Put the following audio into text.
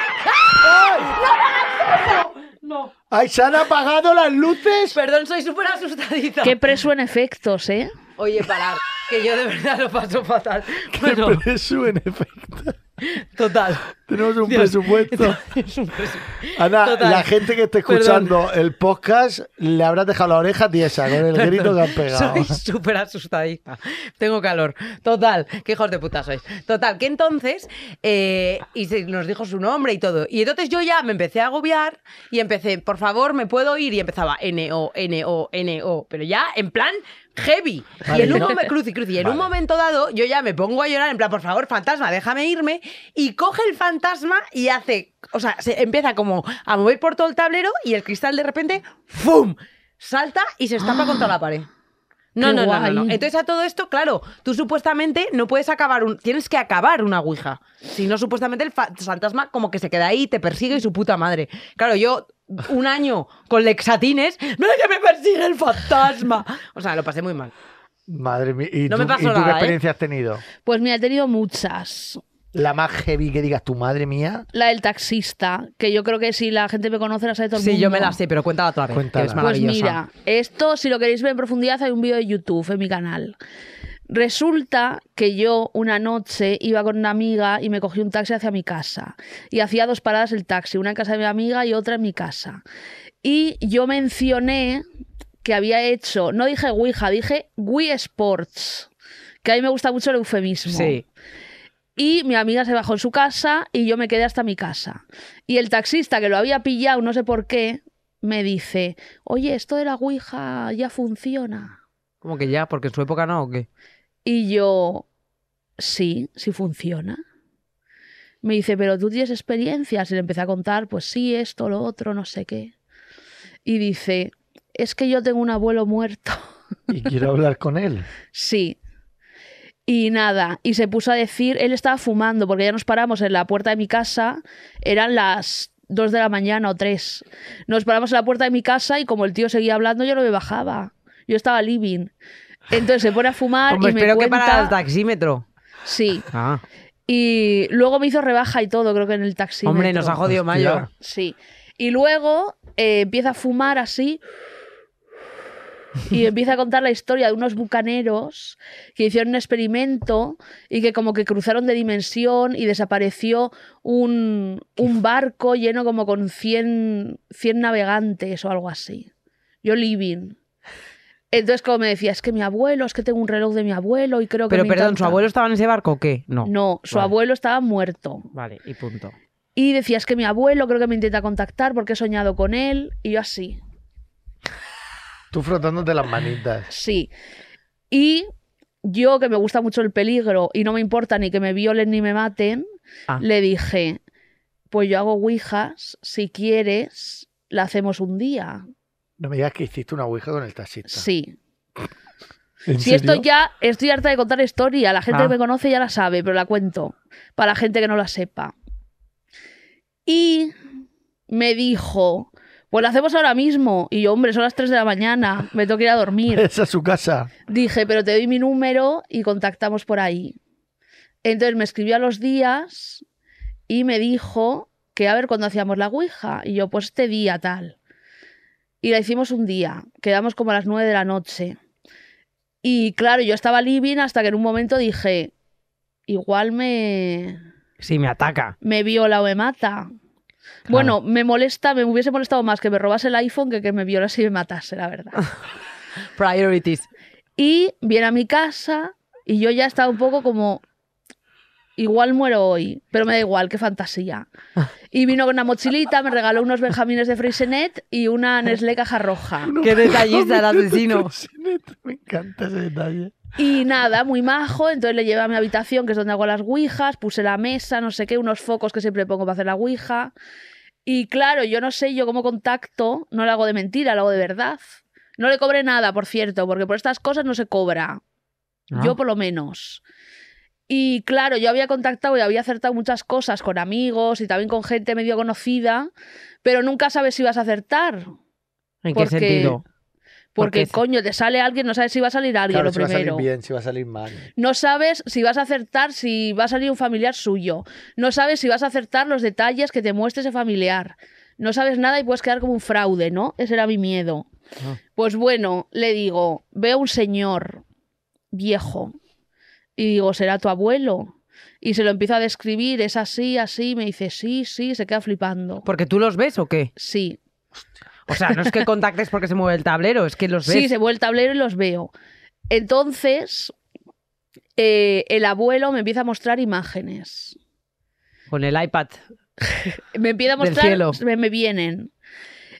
¡Ay, se han apagado las luces! Perdón, soy súper asustadita. Qué preso en efectos, ¿eh? Oye, parar, que yo de verdad lo paso fatal. Bueno, Eso, en efecto. total. Tenemos un Dios. presupuesto. Es un presu- Ana, Total. la gente que esté Perdón. escuchando el podcast le habrás dejado la oreja tiesa con el grito que han pegado. Soy súper asustadita. Tengo calor. Total, qué hijos de puta sois. Total, que entonces, eh, y se- nos dijo su nombre y todo. Y entonces yo ya me empecé a agobiar y empecé, por favor, me puedo ir. Y empezaba N-O, N-O, N-O. Pero ya en plan heavy. Vale, y el que no- humo me cruza y cruza. Y en un Vale. momento dado, yo ya me pongo a llorar, en plan, por favor, fantasma, déjame irme. Y coge el fantasma y hace. O sea, se empieza como a mover por todo el tablero y el cristal de repente, ¡fum! Salta y se estampa contra la pared. No, Qué no, no, no, no. guay. Entonces a todo esto, claro, tú supuestamente no puedes acabar un... Tienes que acabar una ouija. Si no, supuestamente el fa- fantasma como que se queda ahí, te persigue y su puta madre. Claro, yo un año con lexatines... ¡No, que me persigue el fantasma! O sea, lo pasé muy mal. Madre mía, ¿y No tú, me pasó y tú qué nada, ¿eh? experiencia has tenido? Pues mira, he tenido muchas. La más heavy que digas tu madre mía. La del taxista, que yo creo que si la gente me conoce la sabe todo el Sí, mundo. yo me la sé, pero cuéntala otra vez, Cuéntala. que es Pues maravillosa. mira, esto, si lo queréis ver en profundidad, hay un vídeo de YouTube en mi canal. Resulta que yo una noche iba con una amiga y me cogí un taxi hacia mi casa. Y hacía dos paradas el taxi, una en casa de mi amiga y otra en mi casa. Y yo mencioné que había hecho, no dije Ouija, dije Wii Sports, que a mí me gusta mucho el eufemismo. Sí. Y mi amiga se bajó en su casa y yo me quedé hasta mi casa. Y el taxista que lo había pillado, no sé por qué, me dice, oye, esto de la Ouija ya funciona. Como que ya, porque en su época no, ¿o qué? Y yo, sí, sí funciona. Me dice, pero tú tienes experiencias. Y le empecé a contar, pues sí, esto, lo otro, no sé qué. Y dice, es que yo tengo un abuelo muerto. Y quiero hablar con él. Sí. Y nada, y se puso a decir, él estaba fumando, porque ya nos paramos en la puerta de mi casa, eran las 2 de la mañana o 3. Nos paramos en la puerta de mi casa y como el tío seguía hablando, yo no me bajaba. Yo estaba living. Entonces se pone a fumar Hombre, Ah, y me espero que cuenta- para el taxímetro. Sí. Ah, Y luego me hizo rebaja y todo, creo que en el taxi. hombre, nos ha jodido Hostia. Mayo. Sí. Y luego eh, empieza a fumar así. Y empieza a contar la historia de unos bucaneros que hicieron un experimento y que como que cruzaron de dimensión y desapareció un, un barco lleno como con 100, 100 navegantes o algo así. Yo living. Entonces como me decía, es que mi abuelo, es que tengo un reloj de mi abuelo y creo que... Pero me perdón, ¿su encanta". abuelo estaba en ese barco o qué? No. No, su Oh, Vale. abuelo estaba muerto. Vale, y punto. Y decías que mi abuelo creo que me intenta contactar porque he soñado con él. Y yo así, Tú frotándote las manitas. sí. Y yo, que me gusta mucho el peligro y no me importa ni que me violen ni me maten, Ah. le dije, pues yo hago ouijas, si quieres, la hacemos un día. No me digas que hiciste una ouija con el taxista. Sí. ¿En Si esto serio? ya, estoy harta de contar historia, la gente Ah. que me conoce ya la sabe, pero la cuento, para la gente que no la sepa. Y me dijo, pues la hacemos ahora mismo. Y yo, hombre, son las 3 de la mañana, me tengo que ir a dormir. Esa es su casa. Dije, pero te doy mi número y contactamos por ahí. Entonces me escribió a los días y me dijo que a ver cuándo hacíamos la Ouija. Y yo, pues este día tal. Y la hicimos un día. Quedamos como a las nueve de la noche. Y claro, yo estaba living hasta que en un momento dije, igual me, Sí, me ataca. me viola o me mata. Bueno, me molesta, me hubiese molestado más que me robase el iPhone que que me violase y me matase, la verdad. Priorities. Y viene a mi casa y yo ya estaba un poco como, igual muero hoy, pero me da igual, qué fantasía. Y vino con una mochilita, me regaló unos benjamines de Freixenet y una Nestlé caja roja. Qué detallista el asesino. Me encanta ese detalle. Y nada, muy majo, entonces le llevé a mi habitación, que es donde hago las ouijas, puse la mesa, no sé qué, unos focos que siempre pongo para hacer la ouija. Y claro, yo no sé, yo como contacto, no lo hago de mentira, lo hago de verdad. No le cobré nada, por cierto, porque por estas cosas no se cobra. Yo por lo menos. Y claro, yo había contactado y había acertado muchas cosas con amigos y también con gente medio conocida, pero nunca sabes si vas a acertar. ¿En Porque- qué sentido? Porque, Porque- coño, te sale alguien, no sabes si va a salir alguien Claro, lo si va a salir primero. bien, si va a salir mal. No sabes si vas a acertar si va a salir un familiar suyo. No sabes si vas a acertar los detalles que te muestre ese familiar. No sabes nada y puedes quedar como un fraude, ¿no? Ese era mi miedo. Ah. Pues bueno, le digo, veo un señor viejo y digo, ¿será tu abuelo? Y se lo empiezo a describir, es así, así, me dice, sí, sí, se queda flipando. ¿Porque tú los ves o qué? Sí, O sea, no es que contactes porque se mueve el tablero, es que los ves. Sí, se mueve el tablero y los veo. Entonces, eh, el abuelo me empieza a mostrar imágenes. Con el iPad. Me empieza a Del mostrar, cielo. me, me vienen.